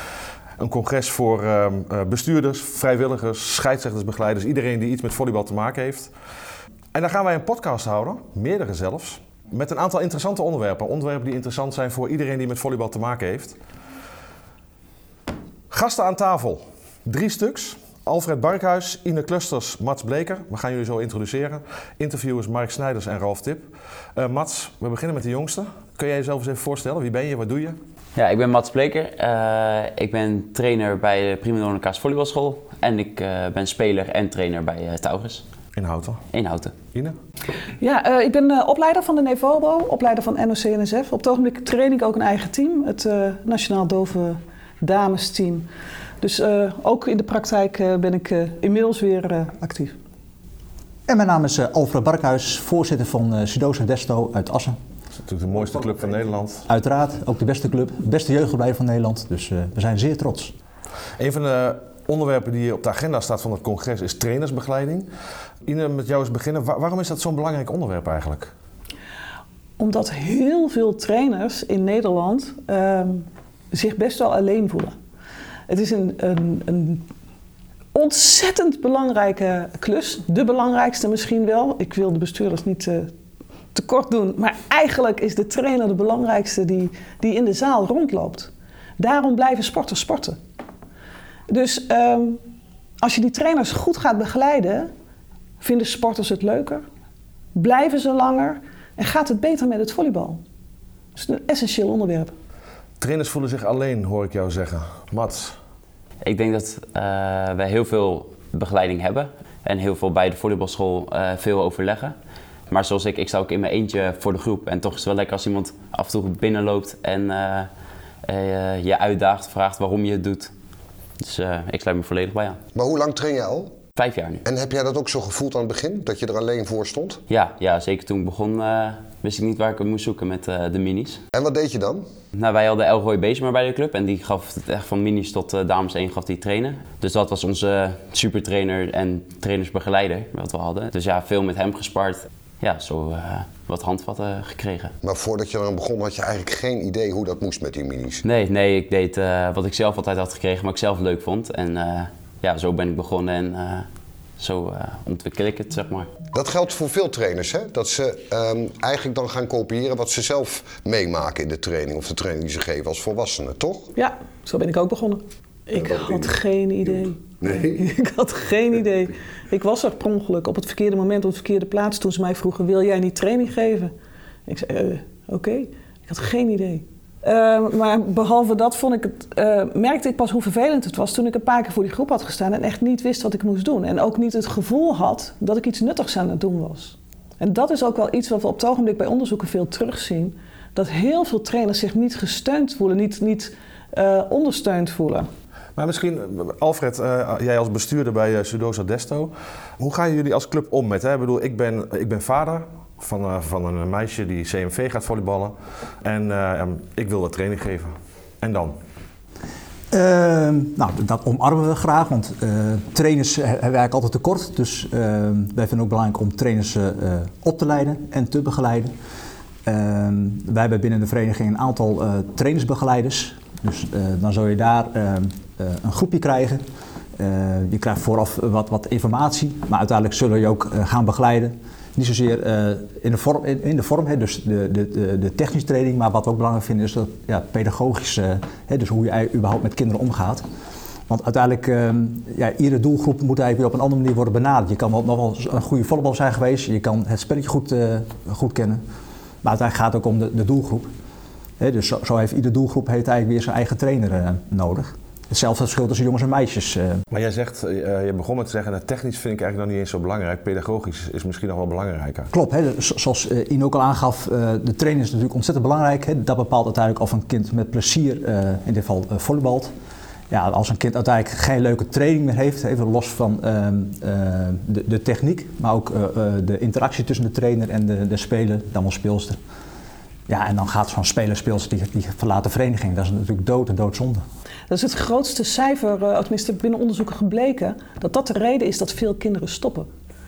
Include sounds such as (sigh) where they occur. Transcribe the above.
Een congres voor uh, bestuurders, vrijwilligers, scheidsrechters, begeleiders, iedereen die iets met volleybal te maken heeft. En daar gaan wij een podcast houden, meerdere zelfs, met een aantal interessante onderwerpen. Onderwerpen die interessant zijn voor iedereen die met volleybal te maken heeft. Gasten aan tafel, drie stuks. Alfred Barkhuis, Ine Clusters, Mats Bleker. We gaan jullie zo introduceren. Interviewers Mark Snijders en Ralf Tip. Uh, Mats, we beginnen met de jongste. Kun jij jezelf eens even voorstellen? Wie ben je? Wat doe je? Ja, ik ben Mats Bleker. Uh, ik ben trainer bij de Prima Donnerkaas Volleybalschool. En ik uh, ben speler en trainer bij uh, Taurus. In Houten? In Houten. Ine? Ja, ik ben opleider van de Nevobo, opleider van NOC-NSF. Op het ogenblik train ik ook een eigen team, het Nationaal Dove Damesteam. Dus uh, ook in de praktijk uh, ben ik uh, inmiddels weer actief. En mijn naam is Alfred Barkhuis, voorzitter van Sudosa Desto uit Assen. Dat is natuurlijk de mooiste club van Nederland. Uiteraard, ook de beste club, de beste jeugdbedrijf van Nederland. Dus we zijn zeer trots. Een van de onderwerpen die op de agenda staat van het congres is trainersbegeleiding. Ine, met jou eens beginnen. waarom is dat zo'n belangrijk onderwerp eigenlijk? Omdat heel veel trainers in Nederland ehm, zich best wel alleen voelen. Het is een, een, een ontzettend belangrijke klus. De belangrijkste misschien wel. Ik wil de bestuurders niet uh, tekort doen. Maar eigenlijk is de trainer de belangrijkste die, die in de zaal rondloopt. Daarom blijven sporters sporten. Dus um, als je die trainers goed gaat begeleiden, vinden sporters het leuker, blijven ze langer en gaat het beter met het volleybal. Dat is een essentieel onderwerp. Trainers voelen zich alleen, hoor ik jou zeggen. Mats? Ik denk dat uh, wij heel veel begeleiding hebben. En heel veel bij de volleybalschool uh, veel overleggen. Maar zoals ik, ik sta ook in mijn eentje voor de groep. En toch is het wel lekker als iemand af en toe binnenloopt en uh, je uitdaagt, vraagt waarom je het doet. Dus ik sluit me volledig bij aan. Maar hoe lang train je al? Vijf jaar nu. En heb jij dat ook zo gevoeld aan het begin, dat je er alleen voor stond? Ja, ja zeker toen ik begon wist ik niet waar ik hem moest zoeken met uh, de minis. En wat deed je dan? Nou, wij hadden Elroy Beesmer bij de club en die gaf het echt van minis tot uh, dames 1 gaf die trainen. Dus dat was onze supertrainer en trainersbegeleider wat we hadden. Dus ja, veel met hem gespart. Ja, zo wat handvatten gekregen. Maar voordat je eraan begon had je eigenlijk geen idee hoe dat moest met die minis? Nee, nee ik deed wat ik zelf altijd had gekregen, maar ik zelf leuk vond. En ja, zo ben ik begonnen en zo uh, ontwikkel ik het, zeg maar. Dat geldt voor veel trainers, hè? Dat ze um, eigenlijk dan gaan kopiëren wat ze zelf meemaken in de training of de training die ze geven als volwassenen, toch? Ja, zo ben ik ook begonnen. Ik had geen idee. Nee? (laughs) ik had geen idee. Ik was er per ongeluk op het verkeerde moment op de verkeerde plaats toen ze mij vroegen: wil jij niet training geven? Ik zei: uh, oké. Okay. Ik had geen idee. Uh, maar behalve dat vond ik het, uh, merkte ik pas hoe vervelend het was toen ik een paar keer voor die groep had gestaan en echt niet wist wat ik moest doen. En ook niet het gevoel had dat ik iets nuttigs aan het doen was. En dat is ook wel iets wat we op het ogenblik bij onderzoeken veel terugzien. Dat heel veel trainers zich niet gesteund voelen, niet, niet uh, ondersteund voelen. Maar misschien, Alfred, jij als bestuurder bij Sudosa Desto, hoe gaan jullie als club om met? Hè? Ik bedoel, ik ben, ik ben vader, van, uh, van een meisje die CMV gaat volleyballen. En uh, ik wil wat training geven. En dan? Uh, nou, dat omarmen we graag, want uh, trainers hebben eigenlijk altijd tekort. Dus ehm, wij vinden ook belangrijk om trainers op te leiden en te begeleiden. Ehm, wij hebben binnen de vereniging een aantal trainersbegeleiders. Dus dan zul je daar een groepje krijgen. je krijgt vooraf wat, wat informatie, maar uiteindelijk zullen je ook gaan begeleiden. Niet zozeer uh, in de vorm, in, de vorm hè, dus de, de, de, technische training, maar wat we ook belangrijk vinden is dat ja, pedagogische, hè, dus hoe je überhaupt met kinderen omgaat. Want uiteindelijk, uh, ja, iedere doelgroep moet eigenlijk weer op een andere manier worden benaderd. Je kan wel, nog wel een goede volleybal zijn geweest, je kan het spelletje goed, uh, goed kennen, maar uiteindelijk gaat het ook om de, de doelgroep. Dus zo, heeft iedere doelgroep heeft eigenlijk weer zijn eigen trainer nodig. Hetzelfde verschil tussen jongens en meisjes. Eh. Maar jij zegt, uh, je begon met te zeggen, dat technisch vind ik eigenlijk nog niet eens zo belangrijk. Pedagogisch is misschien nog wel belangrijker. Klopt, hè? zoals uh, Ine ook al aangaf, de training is natuurlijk ontzettend belangrijk. Hè? Dat bepaalt uiteindelijk of een kind met plezier, in dit geval volleybalt. Ja, als een kind uiteindelijk geen leuke training meer heeft, even los van ehm, de, de, techniek, maar ook de interactie tussen de trainer en de, de speler, dan wel speelster. Ja, en dan gaat zo'n speler, speelster, die, die verlaat de vereniging. Dat is natuurlijk dood en doodzonde. Dat is het grootste cijfer, uh, tenminste binnen onderzoeken gebleken, dat dat de reden is dat veel kinderen stoppen.